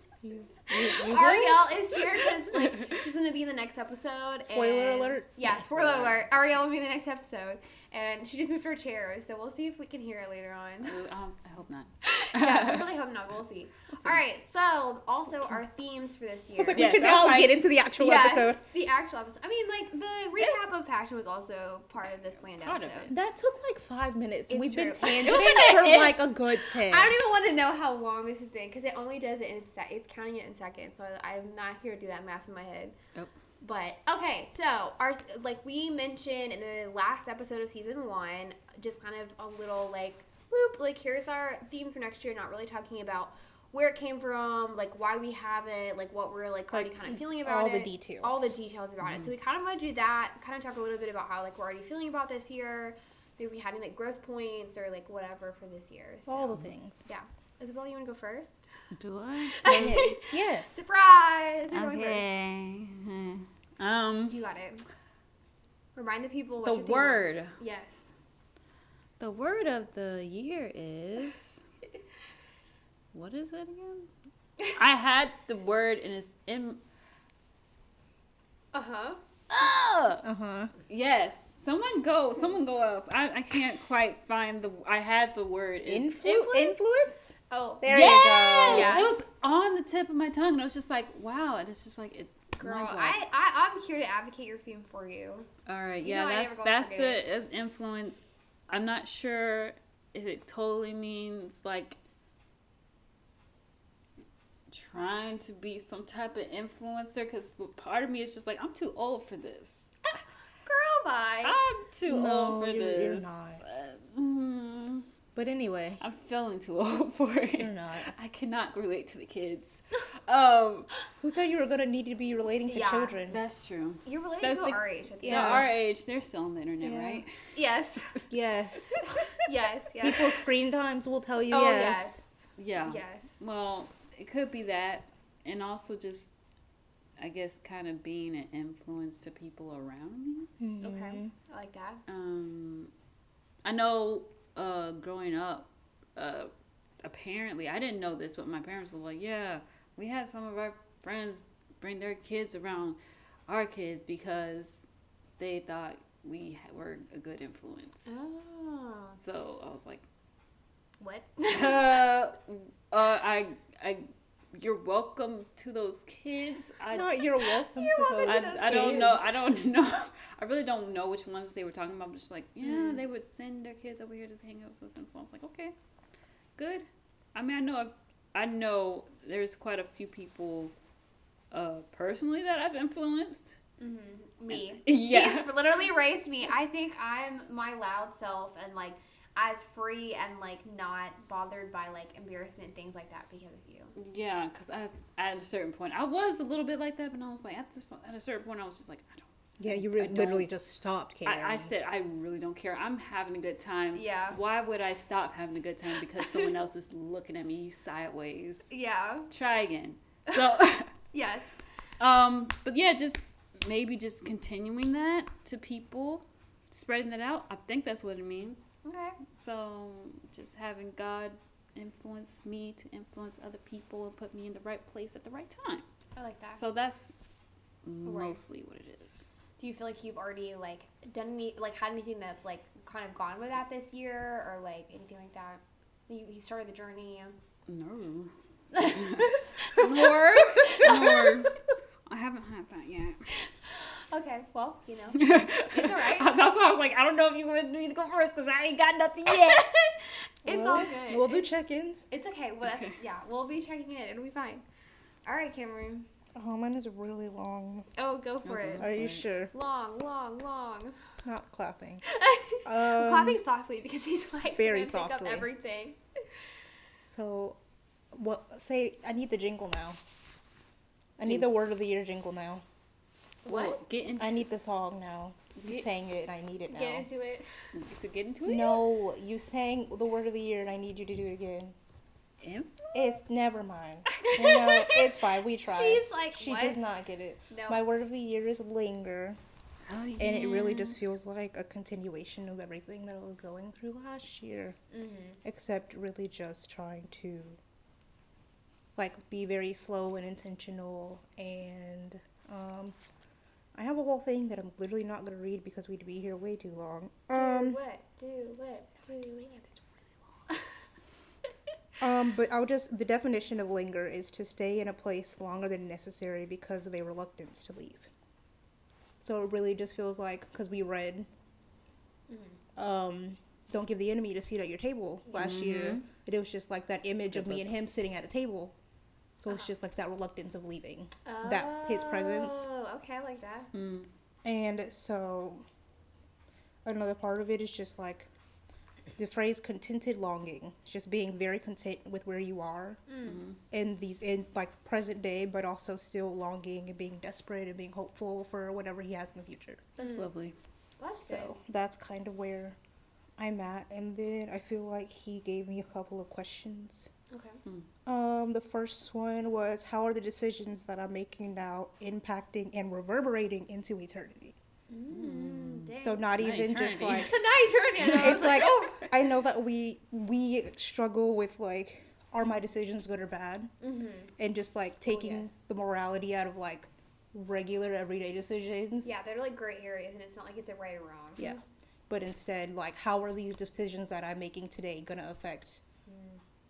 you, you, you good? Ariel is here because like she's gonna be in the next episode. Spoiler and- alert. Yeah, spoiler alert. Ariel will be in the next episode, and she just moved her chair, so we'll see if we can hear it later on. Um, I hope not. yeah, I really hope I'm not. We'll see. All right. So also our themes for this I year. was like, Yes, we should that's now right. get into the actual Yes, episode. the actual episode. I mean, like the recap of Passion was also part of this planned Part of episode. That took like five minutes. It's We've been true. tangenting It was like a- for like a good ten. I don't even want to know how long this has been because it only does it in sec- it's counting it in seconds. So I, I'm not here to do that math in my head. Nope. But okay, so our like we mentioned in the last episode of season one, just kind of a little like whoop, like here's our theme for next year. Not really talking about where it came from, like why we have it, like what we're like already Like, kind of feeling about all it, the details. Mm-hmm. all the details about it. So we kind of want to do that. Kind of talk a little bit about how like we're already feeling about this year. Maybe we had any like growth points or like whatever for this year. So. All the things. Yeah. Isabel, you want to go first? Do I? Yes. yes. Surprise! You're going first. Okay. Um, You got it. Remind the people what the your theme was. word. Yes. The word of the year is. What is it again? I had the word and it's in. Uh huh. Ah! Uh huh. Yes. Someone go. Someone go else. I, I can't quite find the. I had the word. It's Influ- influence. Oh, There yes! you go. Yeah. It was on the tip of my tongue, and I was just like, "Wow!" And it's just like, it, girl, mind blown. I, I I'm here to advocate your theme for you. All right, You yeah, know I never that's gonna that's forget the influence. I'm not sure if it totally means like trying to be some type of influencer because part of me is just like I'm too old for this. Girl, bye. I'm too No, old for you're- this. you're not. Uh, mm, But anyway, I'm feeling too old for it. You're not. I cannot relate to the kids. um, who said you were gonna need to be relating to Yeah. children? that's true. You're related That's to the- RH. I think. Yeah. Yeah, our age, they're still on the internet, Yeah. right? Yes. Yes. yes. Yes. People screen times will tell you oh yes. yes. Yeah. Yes. Well, it could be that, and also just, I guess, kind of being an influence to people around me. Hmm. Okay. I like that. Um, I know, uh, growing up, uh, apparently I didn't know this, but my parents were like, "Yeah, we had some of our friends bring their kids around our kids because they thought we ha- were a good influence." Oh. So I was like, What? uh, uh, I, I, you're welcome to those kids. I, No, you're welcome You're to welcome those to those I, I don't know. kids. I don't know. I really don't know which ones they were talking about. But just like, yeah, they would send their kids over here to hang out with us, and so I was like, okay, good. I mean, I know, I've, I know, there's quite a few people, uh, personally that I've influenced. Mm-hmm. Me. Yeah. She's literally raised me. I think I'm my loud self and like as free and like not bothered by like embarrassment things like that because of you. Yeah, because I, at a certain point, I was a little bit like that, but I was like, at this, po- at a certain point, I was just like, I don't. Yeah, you I re- don't- literally just stopped caring. I, I said I really don't care. I'm having a good time. Yeah. Why would I stop having a good time because someone else is looking at me sideways? Yeah. Try again. So, Yes. um, but yeah, just maybe just continuing that to people, spreading that out. I think that's what it means. Okay. So, just having God influence me to influence other people and put me in the right place at the right time. I like that. So that's Right. mostly what it is. Do you feel like you've already like done any like had anything that's like kind of gone with that this year or like anything like that? You, you started the journey. No. More. More. I haven't had that yet. Okay. Well, you know. It's all right. That's why I was like, I don't know if you would need to go first because I ain't got nothing yet. it's Well, all good. We'll do check-ins. It's okay. Well, that's, Okay. yeah, we'll be checking in. It'll be fine. All right, Cameron. Oh, mine is really long. Oh, go for Okay. it. Are you Right. sure? Long, long, long. Not clapping. I'm Um, clapping softly because he's like very gonna pick up softly. everything. So, what? Say, I need the jingle now. I need the word of the year jingle now. What? get into I need the song now. You Get- sang it, and I need it Get now. into it. to get into it. No, you sang the word of the year, and I need you to do it again. Em? It's never mind. You know, it's fine. We tried. She's like, she what? does not get it. No. My word of the year is linger, Oh, yes. and it really just feels like a continuation of everything that I was going through last year. Mm-hmm. except really just trying to like be very slow and intentional and um I have a whole thing that I'm literally not gonna read because we'd be here way too long. Um do what? Do what? Do what? Um, but I'll just the definition of linger is to stay in a place longer than necessary because of a reluctance to leave. So it really just feels like because we read, um, "Don't give the enemy a seat at your table" Mm-hmm. last year. But it was just like that image of me and him sitting at a table. So it's just like that reluctance of leaving that his presence. Mm-hmm. Oh, okay, I like that. Mm. And so another part of it is just like the phrase contented longing, just being very content with where you are Mm. in these in like present day, but also still longing and being desperate and being hopeful for whatever he has in the future. Mm. That's lovely. Well, that's So that's kind of where I'm at. And then I feel like he gave me a couple of questions. good. Okay. Um, the first one was how are the decisions that I'm making now impacting and reverberating into eternity? Mm, dang. So not Not even just eternity. like now you turn it. I was it's like oh. I know that we we struggle with like are my decisions good or bad Mm-hmm. and just like taking yes. the morality out of like regular everyday decisions. Yeah, they're like gray areas, and it's not like it's a right or wrong. Yeah. But instead like how are these decisions that I'm making today going to affect